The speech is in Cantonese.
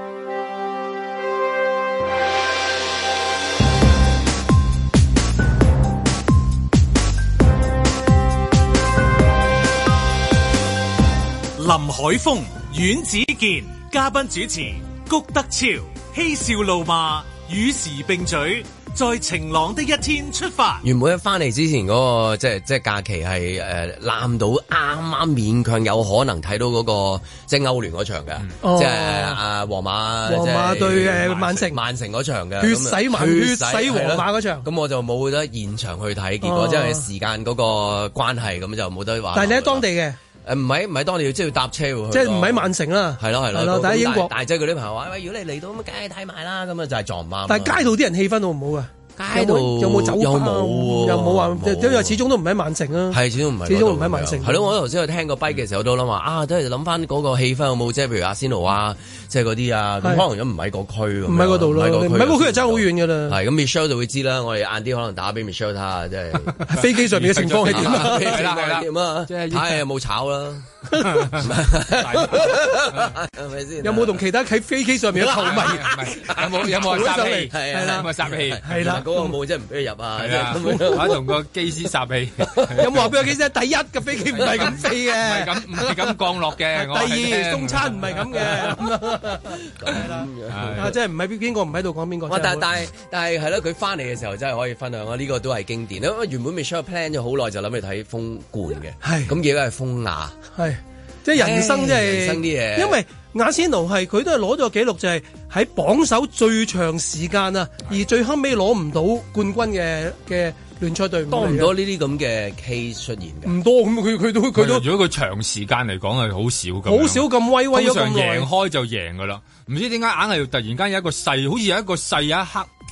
林海峰、阮子健，嘉賓主持谷德超，嬉笑怒罵，與時並舉，在晴朗的一天出發。原本一翻嚟之前嗰、個即係即係假期係誒攬到啱啱勉強有可能睇到嗰、個即係歐聯嗰場哦嘅，即係啊皇馬皇馬即係對誒曼城曼城嗰場嘅血洗曼咁啊血洗皇馬嗰場係咯咁我就冇得現場去睇，結哦果因為時間嗰個關係咁就冇得話。但係你喺當地嘅，誒呃唔係唔係當地，即係要搭車喎。即係唔喺曼城啦。係咯係咯，係咯，咁但係英國，但係即係佢啲朋友話：喂，如果你嚟到咁，梗係睇埋啦。咁啊，就係撞唔啱啊。但係街度啲人氣氛好唔好啊？街度有冇有冇酒又吧啊冇喎又冇話，冇因為始終都唔喺曼城啊。係始終唔係嗰度，始終唔係曼嗯城係咯，我頭先有聽個 b 嘅時候都諗話啊，都係諗翻嗰個氣氛有冇，即係譬如阿仙奴啊，即係嗰啲啊，咁係可能都唔喺個區咁啊樣，唔喺嗰度咯，唔喺嗰區就爭好遠㗎啦。係咁 Michelle 就會知啦，我哋晏啲可能打俾 Michelle 睇下，即係喺飛機上面嘅情況係點啊？係啦係啦，點 啊？即係睇下有冇炒 啦， 係咪先？有冇同其他喺飛機上面嘅球 迷？有冇-有冇人殺氣？係啊。有冇人殺氣？係嗱啦嗰，個冇即係唔俾佢入啊，係啊，即係咁樣我同個機師殺氣。有冇話俾我知啫？第一嘅飛機唔係咁飛嘅，唔係咁-唔係咁降落嘅，我係第二送餐唔係咁嘅。係。啊，即係唔係邊個唔喺度講邊個哇！？啊但真係但係但係係咯，佢翻嚟嘅時候真係可以分享啊！呢、個都係經典，因為原本 Michelle plan 咗好耐就諗住睇風冠嘅，係咁結果係風雅，係，即係人生即係唉人生啲嘢因為亞仙奴係佢都係攞咗記錄，就係喺榜首最長時間啊，而最後尾攞唔到冠軍嘅嘅聯賽隊伍嚟嘅，多唔多呢啲咁嘅 case 出現嘅？唔多咁，佢佢都佢都如果佢長時間嚟講係好少咁樣。好少咁威威咗咁耐。通常贏開就贏㗎啦。唔知點解硬係要突然間有一個細，好似有一個細有一刻，